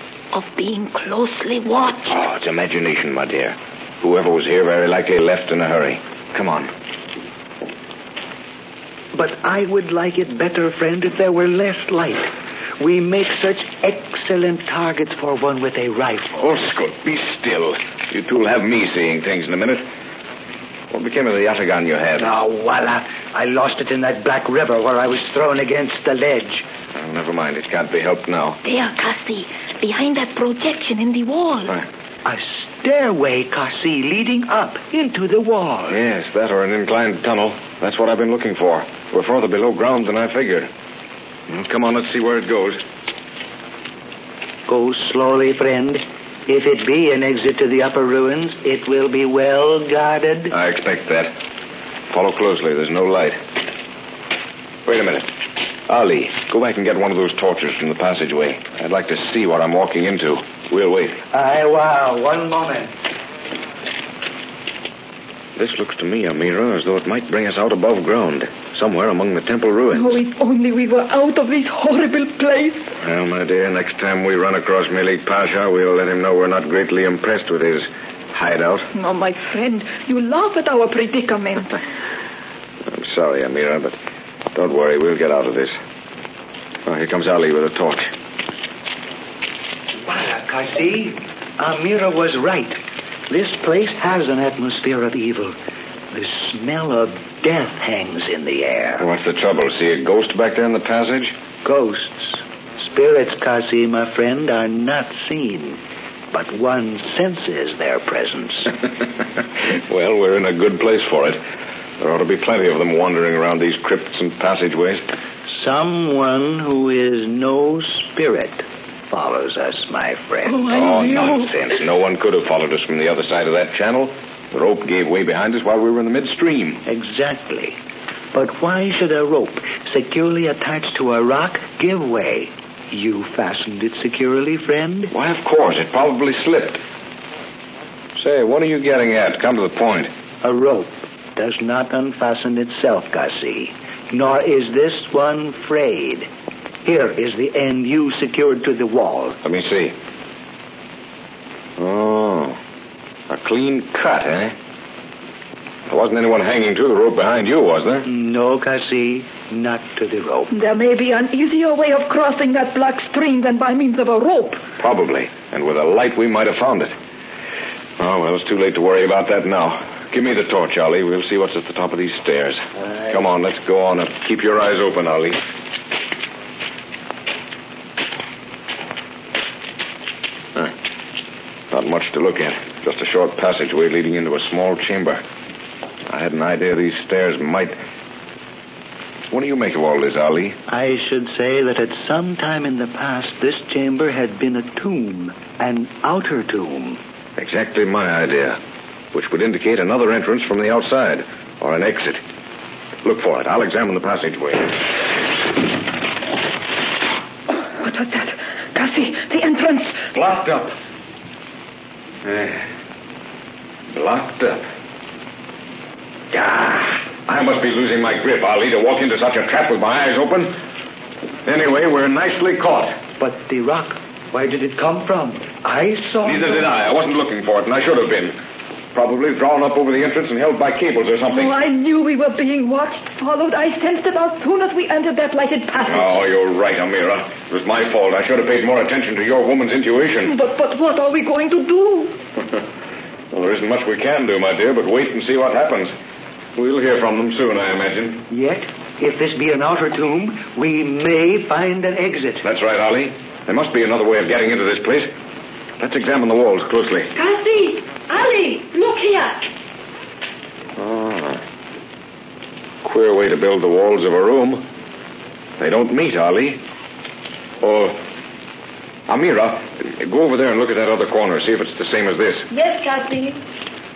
of being closely watched. Oh, it's imagination, my dear. Whoever was here very likely left in a hurry. Come on. But I would like it better, friend, if there were less light. We make such excellent targets for one with a rifle. Oh, Scoot, be still. You two'll have me seeing things in a minute. What became of the yataghan you had? Oh, well, I, I lost it in that black river where I was thrown against the ledge. Oh, never mind. It can't be helped now. There, Cassie, behind that projection in the wall. Why, A stairway, Cassie, leading up into the wall. Yes, that or an inclined tunnel. That's what I've been looking for. We're further below ground than I figured. Well, come on, let's see where it goes. Go slowly, friend. If it be an exit to the upper ruins, it will be well guarded. I expect that. Follow closely. There's no light. Wait a minute. Ali, go back and get one of those torches from the passageway. I'd like to see what I'm walking into. We'll wait. Aye, wow, one moment. This looks to me, Amira, as though it might bring us out above ground, somewhere among the temple ruins. Oh, if only we were out of this horrible place. Well, my dear, next time we run across Melik Pasha, we'll let him know we're not greatly impressed with his hideout. Oh, my friend, you laugh at our predicament. I'm sorry, Amira, but don't worry, we'll get out of this. Oh, here comes Ali with a torch. Wala, Cassie, Amira was right. This place has an atmosphere of evil. The smell of death hangs in the air. What's the trouble? See a ghost back there in the passage? Ghosts, spirits, Cassie, my friend, are not seen, but one senses their presence. well, we're in a good place for it. There ought to be plenty of them wandering around these crypts and passageways. Someone who is no spirit follows us, my friend. Oh, I oh, nonsense. No one could have followed us from the other side of that channel. The rope gave way behind us while we were in the midstream. Exactly. But why should a rope securely attached to a rock give way? You fastened it securely, friend? Why, of course. It probably slipped. Say, what are you getting at? Come to the point. A rope does not unfasten itself, Cassie, nor is this one frayed. Here is the end you secured to the wall. Let me see. Oh, a clean cut, eh? There wasn't anyone hanging to the rope behind you, was there? No, Cassie, not to the rope. There may be an easier way of crossing that black stream than by means of a rope. Probably. And with a light, we might have found it. Oh, well, it's too late to worry about that now. Give me the torch, Ali. We'll see what's at the top of these stairs. Aye. Come on, let's go on and keep your eyes open, Ali. Not much to look at. Just a short passageway leading into a small chamber. I had an idea these stairs might. What do you make of all this, Ali? I should say that at some time in the past, this chamber had been a tomb, an outer tomb. Exactly my idea, which would indicate another entrance from the outside, or an exit. Look for it. I'll examine the passageway. What was that? Cassie, the entrance. Blocked up. Eh. Blocked up. Ah, I must be losing my grip, Ali, to walk into such a trap with my eyes open. Anyway, we're nicely caught. But the rock, where did it come from? I saw. Neither did I. I wasn't looking for it, and I should have been. Probably drawn up over the entrance and held by cables or something. Oh, I knew we were being watched, followed. I sensed it as soon as we entered that lighted passage. Oh, you're right, Amira. It was my fault. I should have paid more attention to your woman's intuition. But but what are we going to do? well, there isn't much we can do, my dear, but wait and see what happens. We'll hear from them soon, I imagine. Yet, if this be an outer tomb, we may find an exit. That's right, Ali. There must be another way of getting into this place. Let's examine the walls closely. Cassie, Ali, look here. Ah. Queer way to build the walls of a room. They don't meet, Ali. Or Amira, go over there and look at that other corner. See if it's the same as this. Yes, Cassie.